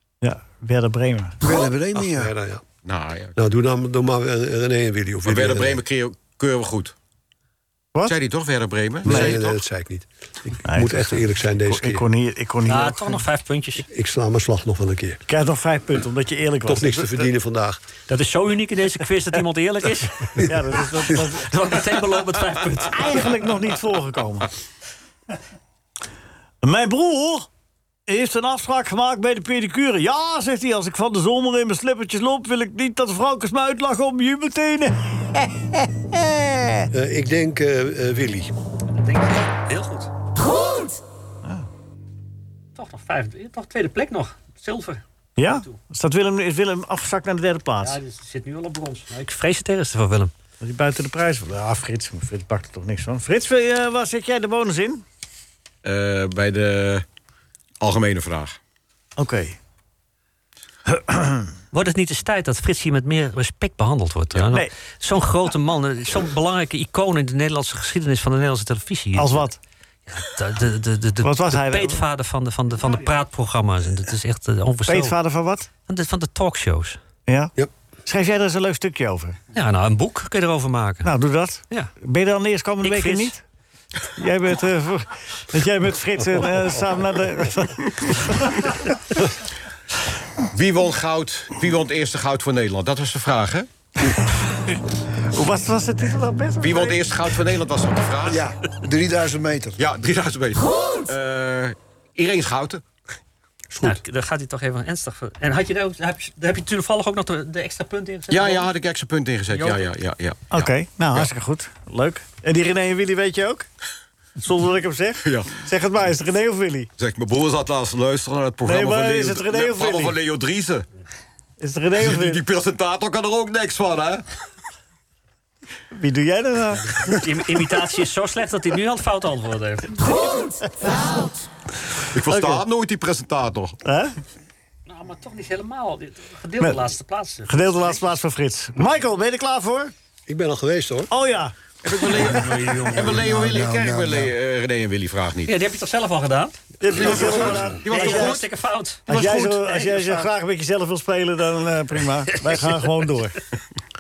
ja, Werder Bremen. Werder Bremen, Ja. ja. Werder, ja. Nou ja. Nou, doe, dan, doe maar eh, René en Willy. Of Maar Willy en Werder René. Bremen keer- keuren we goed. Wat? Zei hij toch, Werder Bremen? Nee, Zei nee, hij nee, toch? dat zei ik niet. Ik Nee, moet dat echt eerlijk zijn Ik, deze ik keer. kon hier, ik kon hier Nou, ook- toch nog vijf puntjes. Ik sla mijn slag nog wel een keer. Krijg nog vijf punten, omdat je eerlijk was. Toch niks te verdienen vandaag. Dat is zo uniek in deze quiz dat iemand eerlijk is. Ja, dat is, dat, dat is Dan wordt meteen beloond met vijf punten. eigenlijk nog niet voorgekomen. Mijn broer heeft een afspraak gemaakt bij de pedicure. Ja, zegt hij, als ik van de zomer in mijn slippertjes loop... wil ik niet dat de vrouwtjes me uitlachen om je meteen. Eh, ik denk eh, eh, Willy. Heel goed. Goed! Ah. Toch nog vijf, toch tweede plek nog. Zilver. Ja? Staat Willem, is Willem afgezakt naar de derde plaats? die zit nu al op brons. ik vrees het ergste van Willem. Dat hij buiten de prijs wil. Ja, Frits. maar Frits pakt er toch niks van. Frits, wil je- eh, waar zet jij de bonus in? Eh, bij de algemene vraag. Oké. Wordt het niet eens tijd dat Frits hier met meer respect behandeld wordt? hè? nee. Zo'n grote man, eh, zo'n belangrijke icoon in de Nederlandse geschiedenis van de Nederlandse televisie. Als wat? De, de, de, de, de, Wat was de hij? peetvader van de, van de, van de praatprogramma's. En dat is echt eh, onvoorstelbaar. Peetvader van wat? Van de, van de talkshows. Ja. Ja. Schrijf jij er eens een leuk stukje over? Ja, nou, een boek kun je erover maken. Nou, doe dat. ja. Ben je dan de eerstkomende Ik, week weer Frits. niet? Jij bent, eh, voor- dat jij met Frits en, eh, samen naar de... Wie won goud? Wie won het eerste goud voor Nederland? Dat was de vraag, hè? Hoe was, was de titel dan best? Wie won het eerste goud voor Nederland was dat de vraag? Ja, 3000 meter. Ja, 3000 meter. Goed! Irene Schouten. Nou, daar gaat hij toch even ernstig voor. En had je daar, ook- heb, je- daar heb je toevallig ook nog de, de extra punten in gezet? Ja, ja, had ik extra punt ingezet. Ja, ja, ja. ja. Oké, nou, hartstikke goed. Leuk. En die René en Willy weet je ook? Zonder dat ik hem zeg? Ja. Zeg het maar, is het René of Willy? Zeg, mijn broer zat laatst te luisteren naar het programma Nee, maar van is Leo, het René Nee, of programma van Willy? Leo Driessen. Is het René of Die, Willy? die presentator kan er ook niks van, hè? Wie doe jij dan nou? Im- imitatie is zo slecht dat hij nu al het fout antwoord heeft. Ik versta nooit die presentator. Hè? Nou, maar toch niet helemaal. Gedeelde Nee. laatste plaats. Gedeelde laatste plaats van Frits. Michael, ben je er klaar voor? Ik ben al geweest hoor. Oh ja. Heb ik mijn Leo, heb ik Leo Willy? Nou, Krijg ik mijn Leo- eh, René en Willy vraag niet. Ja, die heb je toch zelf al gedaan? Dit heb je zelf gedaan. Die was Nee, toch goed? hartstikke fout. Als jij, goed. zo, als jij zo graag met jezelf wil spelen, dan eh, prima. Wij gaan gewoon door.